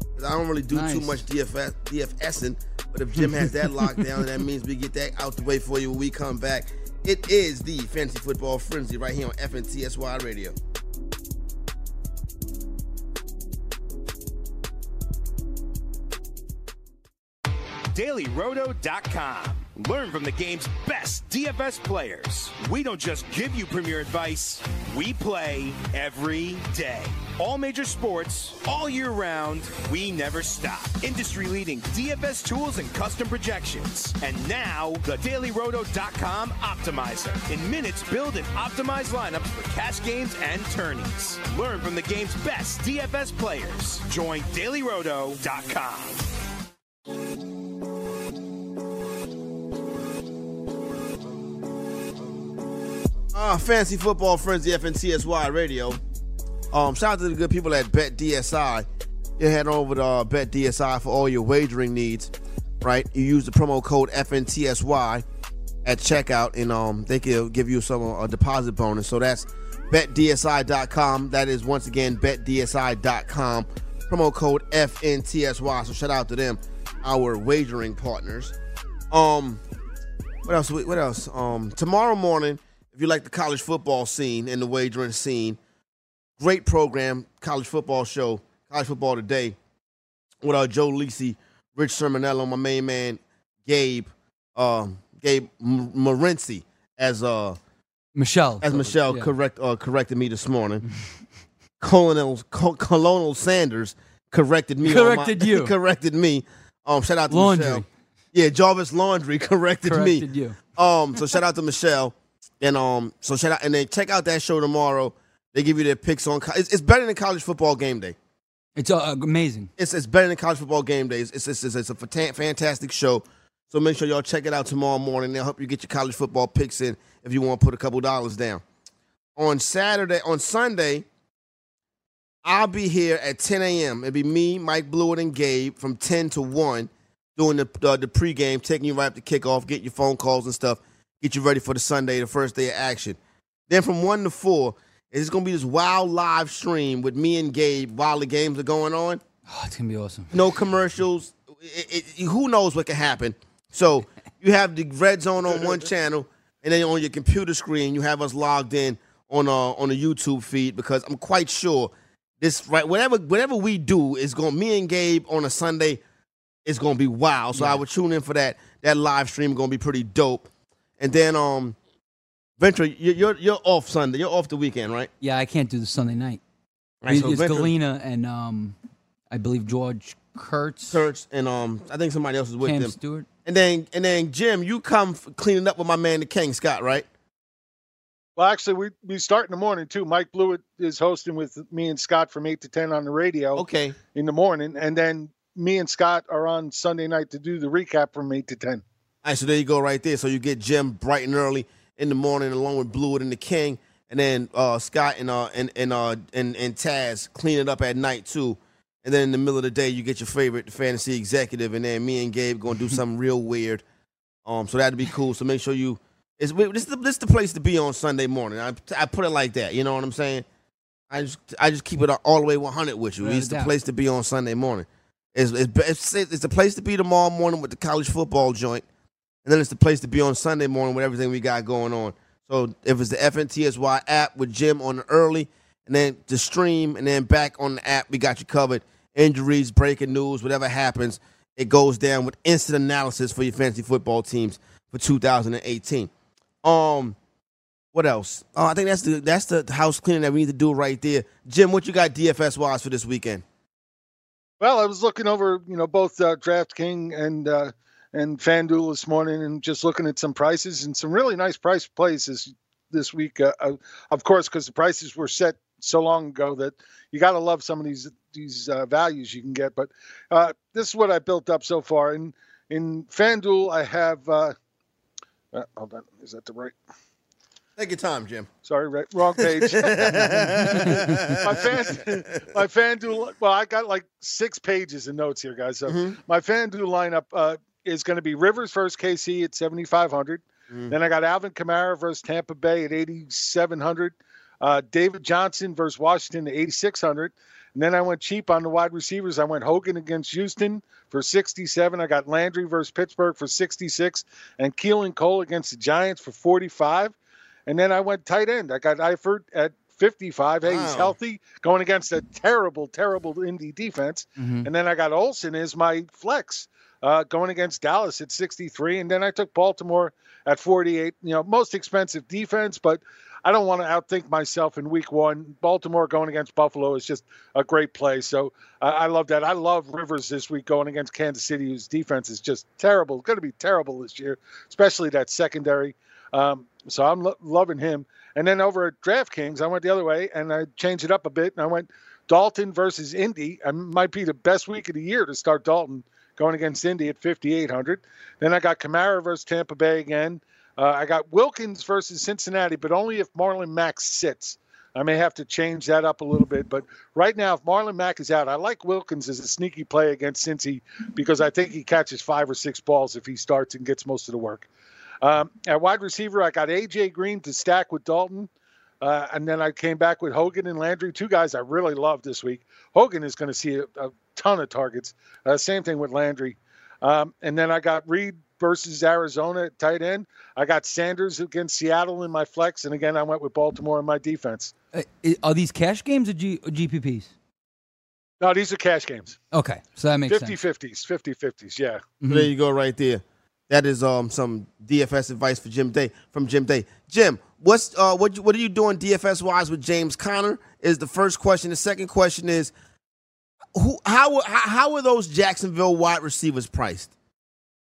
'Cause I don't really do too Nice. much DFS DFSing, but if Jim has that locked down, that means we get that out the way for you when we come back. It is the Fantasy Football Frenzy right here on FNTSY Radio. DailyRoto.com. Learn from the game's best DFS players. We don't just give you premier advice, we play every day. All major sports, all year round, we never stop. Industry leading DFS tools and custom projections. And now, the DailyRoto.com Optimizer. In minutes, build an optimized lineup for cash games and tourneys. Learn from the game's best DFS players. Join DailyRoto.com. Ah, Fancy Football Frenzy FNTSY Radio. Um, shout out to the good people at Bet DSI. You head over to uh, Bet DSI for all your wagering needs, right? You use the promo code FNTSY at checkout, and um, they can give you some uh, a deposit bonus. So that's betdsi.com. That is once again betdsi.com. Promo code FNTSY. So shout out to them, our wagering partners. Um, what else? What else? Um, tomorrow morning, if you like the college football scene and the wagering scene, great program, college football show, college football today, with our Joe Lisi, Rich Sermonello, my main man, Gabe, um, Gabe M- Morency as uh Michelle. as Michelle Yeah. correct uh, corrected me this morning. Colonel Co- Colonel Sanders corrected me. on my- Corrected you. corrected me. Um, shout out to Laundry. Michelle. Yeah, Jarvis Laundry corrected, me. Corrected you. Um, so shout out to Michelle, and um, so shout out, and then check out that show tomorrow. They give you their picks on. co- It's, it's better than college football game day. It's uh, amazing. It's it's better than college football game day. It's it's, it's, it's a fanta- fantastic show. So make sure y'all check it out tomorrow morning. They'll help you get your college football picks in if you want to put a couple dollars down. On Saturday, on Sunday, I'll be here at 10 a.m. It'll be me, Mike Blewett, and Gabe from 10 to 1 doing the, uh, the pregame, taking you right up to kickoff, get your phone calls and stuff, get you ready for the Sunday, the first day of action. Then from 1 to 4, it's going to be this wild live stream with me and Gabe while the games are going on Oh, it's gonna be awesome. no commercials. It, it, who knows what can happen? So you have the red zone on one channel, and then on your computer screen you have us logged in on uh on the YouTube feed because I'm quite sure this right whatever whatever we do is going to me and Gabe on a Sunday is going to be wild. So I would tune in for that. That live stream going to be pretty dope. And then um, Venture, you- you're you're off Sunday. You're off the weekend, right? Yeah, I can't do the Sunday night. Right, so it's Venture- Galena and um, I believe George Kurtz, Church, and um, I think somebody else is with Cam them. Stewart. And then and then Jim, you come f- cleaning up with my man the King Scott, right? Well, actually, we, we start in the morning too. Mike Blewett is hosting with me and Scott from eight to ten on the radio Okay. in the morning, and then me and Scott are on Sunday night to do the recap from eight to ten. All right, so there you go, right there. So you get Jim bright and early in the morning, along with Blewett and the King, and then uh, Scott and uh and and uh and, and Taz clean it up at night too. And then in the middle of the day, you get your favorite fantasy executive, and then me and Gabe gonna do something real weird. Um, so that'd be cool. So make sure you. It's, wait, this is the, this is the place to be on Sunday morning. I, I put it like that. You know what I'm saying? I just I just keep it all the way 100 with you. Without It's a the doubt. place to be on Sunday morning. It's it's it's, it's the place to be tomorrow morning with the college football joint, and then it's the place to be on Sunday morning with everything we got going on. So if it's the FNTSY app with Jim on the early, and then the stream, and then back on the app, we got you covered. Injuries, breaking news, whatever happens, it goes down with instant analysis for your fantasy football teams for 2018. Um, What else? Oh, I think that's the that's the house cleaning that we need to do right there. Jim, what you got DFS wise for this weekend? Well, I was looking over, you know, both uh, DraftKings and uh, and FanDuel this morning, and just looking at some prices and some really nice price plays this this week. Uh, uh, of course, because the prices were set so long ago that you got to love some of these these uh, values you can get. But uh, this is what I built up so far. In in FanDuel, I have. Uh, uh, hold on, is that the right? Take your time, Jim. Sorry, right, wrong page. my fan, my FanDuel. Well, I got like six pages of notes here, guys. So Mhm. my FanDuel lineup uh, is going to be Rivers versus KC at 7,500. Mm. Then I got Alvin Kamara versus Tampa Bay at 8,700. Uh, David Johnson versus Washington at 8,600. And then I went cheap on the wide receivers. I went Hogan against Houston for 67. I got Landry versus Pittsburgh for 66. And Keelan Cole against the Giants for 45. And then I went tight end. I got Eifert at 55. Hey, he's Wow. healthy, going against a terrible, terrible Indy defense. Mhm. And then I got Olson as my flex, uh, going against Dallas at 63. And then I took Baltimore at 48. You know, most expensive defense, but I don't want to outthink myself in week one. Baltimore going against Buffalo is just a great play. So uh, I I love that. I love Rivers this week going against Kansas City, whose defense is just terrible, going to be terrible this year, especially that secondary. Um, so I'm lo- loving him. And then over at DraftKings, I went the other way and I changed it up a bit and I went Dalton versus Indy. It might be the best week of the year to start Dalton going against Indy at 5,800. Then I got Kamara versus Tampa Bay again. Uh, I got Wilkins versus Cincinnati, but only if Marlon Mack sits. I may have to change that up a little bit, but right now, if Marlon Mack is out, I like Wilkins as a sneaky play against Cincy because I think he catches five or six balls if he starts and gets most of the work. Um, at wide receiver, I got AJ Green to stack with Dalton, uh, and then I came back with Hogan and Landry, two guys I really love this week. Hogan is going to see a, a ton of targets. Uh, same thing with Landry, um, and then I got Reed versus Arizona at tight end. I got Sanders against Seattle in my flex, and again I went with Baltimore in my defense. Uh, i- are these cash games or, G- or GPPs? No, these are cash games. Okay, so that makes 50 sense. Mm-hmm. 50s, 50 50s, yeah. So there you go, right there. That is um some DFS advice for Jim Day from Jim Day. Jim, what's uh what you- what are you doing DFS wise with James Conner? Is the first question. The second question is, who how were- how, how are those Jacksonville wide receivers priced?